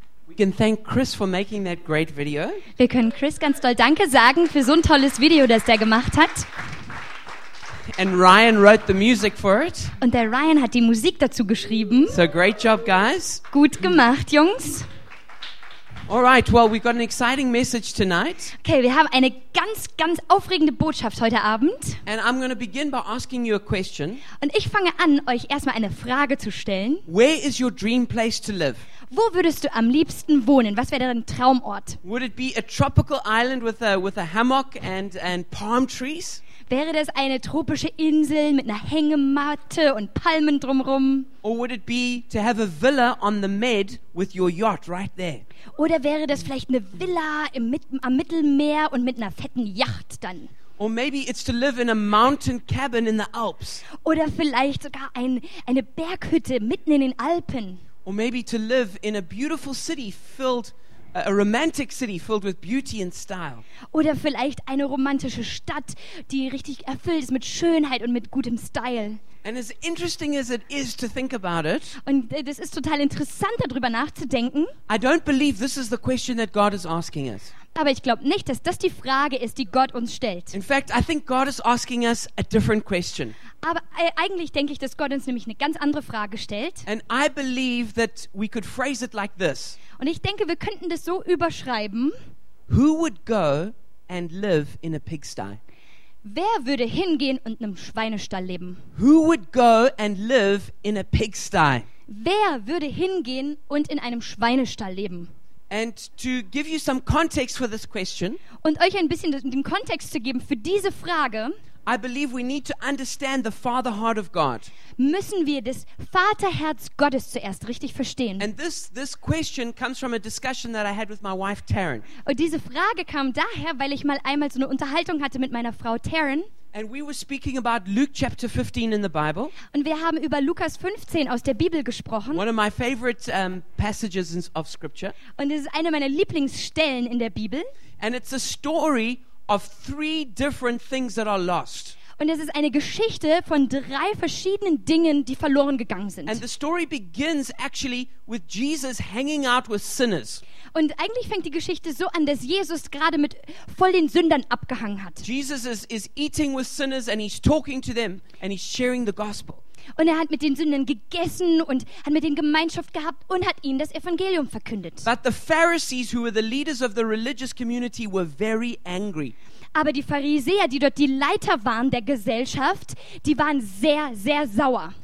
can thank Chris for making that great video. Wir können Chris ganz doll Danke sagen für so ein tolles Video, das der gemacht hat. And Ryan wrote the music for it. Und der Ryan hat die Musik dazu geschrieben. So great job, guys. Gut gemacht, Jungs. All right, well, we've got an exciting message tonight. Okay, wir haben eine ganz, ganz aufregende Botschaft heute Abend. And I'm going to begin by asking you a question. Und ich fange an, euch erstmal eine Frage zu stellen. Where is your dream place to live? Wo würdest du am liebsten wohnen? Was wäre dein Traumort? Would it be a tropical island with a, with a hammock and, and palm trees? Wäre das eine tropische Insel mit einer Hängematte und Palmen drumrum? Or would it be to have a villa on the Med with your yacht right there? Oder wäre das vielleicht eine Villa im, am Mittelmeer und mit einer fetten Yacht dann? Or maybe it's to live in a mountain cabin in the Alps. Oder vielleicht sogar ein, eine Berghütte mitten in den Alpen? Or maybe to live in a beautiful city filled, a a romantic city filled with beauty and style. Oder vielleicht eine romantische Stadt, die richtig erfüllt ist mit Schönheit und mit gutem Style? And as interesting as it is to think about it, Und äh, das ist total interessant, darüber nachzudenken. I don't believe this is the question that God is asking us. Aber ich glaube nicht, dass das die Frage ist, die Gott uns stellt. In fact, I think God is asking us a different question. Aber äh, eigentlich denke ich, dass Gott uns nämlich eine ganz andere Frage stellt. And I believe that we could phrase it like this Und ich denke, wir könnten das so überschreiben. Who would go and live in a pigsty? Wer würde hingehen und in einem Schweinestall leben? Who would go and live in a pigsty? Wer würde hingehen und in einem Schweinestall leben? And to give you some context for this question, Und euch ein bisschen den Kontext zu geben für diese Frage, I believe we need to understand the father heart of God. müssen wir das Vaterherz Gottes zuerst richtig verstehen. And this, this question comes from a discussion that I had with my wife, Taryn. Und diese Frage kam daher, weil ich mal einmal so eine Unterhaltung hatte mit meiner Frau Taryn. And we were speaking about Luke chapter 15 in the Bible, Und wir haben über Lukas 15 aus der Bibel gesprochen. one of my favorite um, passages in- of scripture. Und es ist eine meiner Lieblingsstellen in der Bibel. And it's a story of three different things that are lost. Und es ist eine Geschichte von drei verschiedenen Dingen, die verloren gegangen sind. And the story begins actually with Jesus hanging out with sinners. Und eigentlich fängt die Geschichte so an, dass Jesus gerade mit voll den Sündern abgehangen hat. Jesus is, is eating with sinners and he's talking to them and he's sharing the gospel. Und er hat mit den Sündern gegessen und hat mit denen Gemeinschaft gehabt und hat ihnen das Evangelium verkündet. But the Pharisees, who were the leaders of the religious community, were very angry. Aber die Pharisäer, die dort die Leiter waren der Gesellschaft, die waren sehr, sehr sauer.